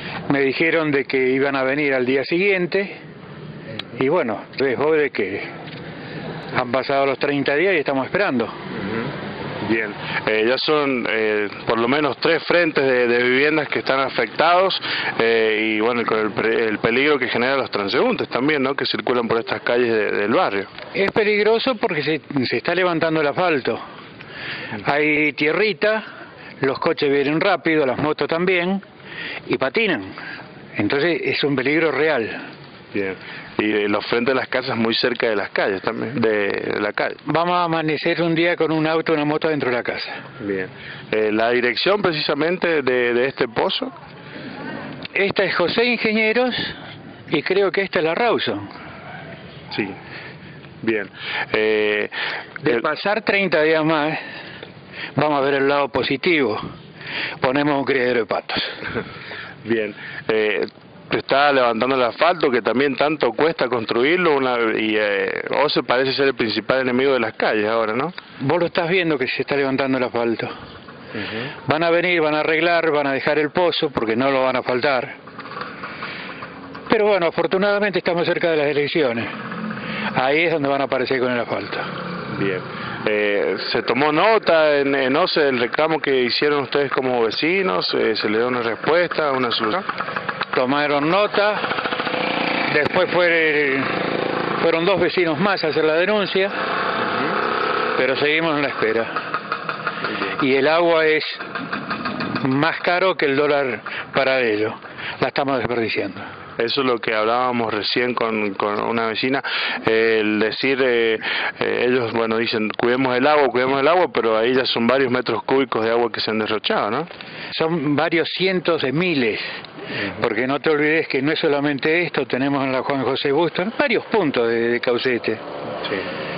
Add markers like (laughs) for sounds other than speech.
me dijeron de que iban a venir al día siguiente, y bueno, obvio de que han pasado los 30 días y estamos esperando. Bien, eh, ya son eh, por lo menos tres frentes de, de viviendas que están afectados eh, y bueno, con el, el peligro que generan los transeúntes también, ¿no? Que circulan por estas calles de- del barrio. Es peligroso porque se, se está levantando el asfalto. Hay tierrita, los coches vienen rápido, las motos también, y patinan. Entonces es un peligro real. Bien. Y eh, los frentes de las casas muy cerca de las calles también, de, de la calle. Vamos a amanecer un día con un auto, una moto dentro de la casa. Bien. Eh, la dirección precisamente de, de este pozo. Esta es José Ingenieros y creo que esta es la Rawson. Sí. Bien. Eh, De el- pasar 30 días más, vamos a ver el lado positivo. Ponemos un criadero de patos. (laughs) Bien. Eh, está levantando el asfalto que también tanto cuesta construirlo una, y eh, OCE parece ser el principal enemigo de las calles ahora, ¿no? Vos lo estás viendo que se está levantando el asfalto. Van a venir, van a arreglar, van a dejar el pozo porque no lo van a faltar. Pero bueno, afortunadamente estamos cerca de las elecciones. Ahí es donde van a aparecer con el asfalto. Bien. Eh, ¿Se tomó nota en, en OCE del reclamo que hicieron ustedes como vecinos? Eh, ¿Se le dio una respuesta, una solución? Tomaron nota, después fue- fueron dos vecinos más a hacer la denuncia, pero seguimos en la espera. Y el agua es más caro que el dólar paralelo. La estamos desperdiciando. Eso es lo que hablábamos recién con, con una vecina, eh, el decir, eh, eh, ellos, bueno, dicen, cuidemos el agua, cuidemos el agua, pero ahí ya son varios metros cúbicos de agua que se han derrochado, ¿no? Son varios cientos de miles, porque no te olvides que no es solamente esto, tenemos en la Juan José Bustos varios puntos de, de Caucete,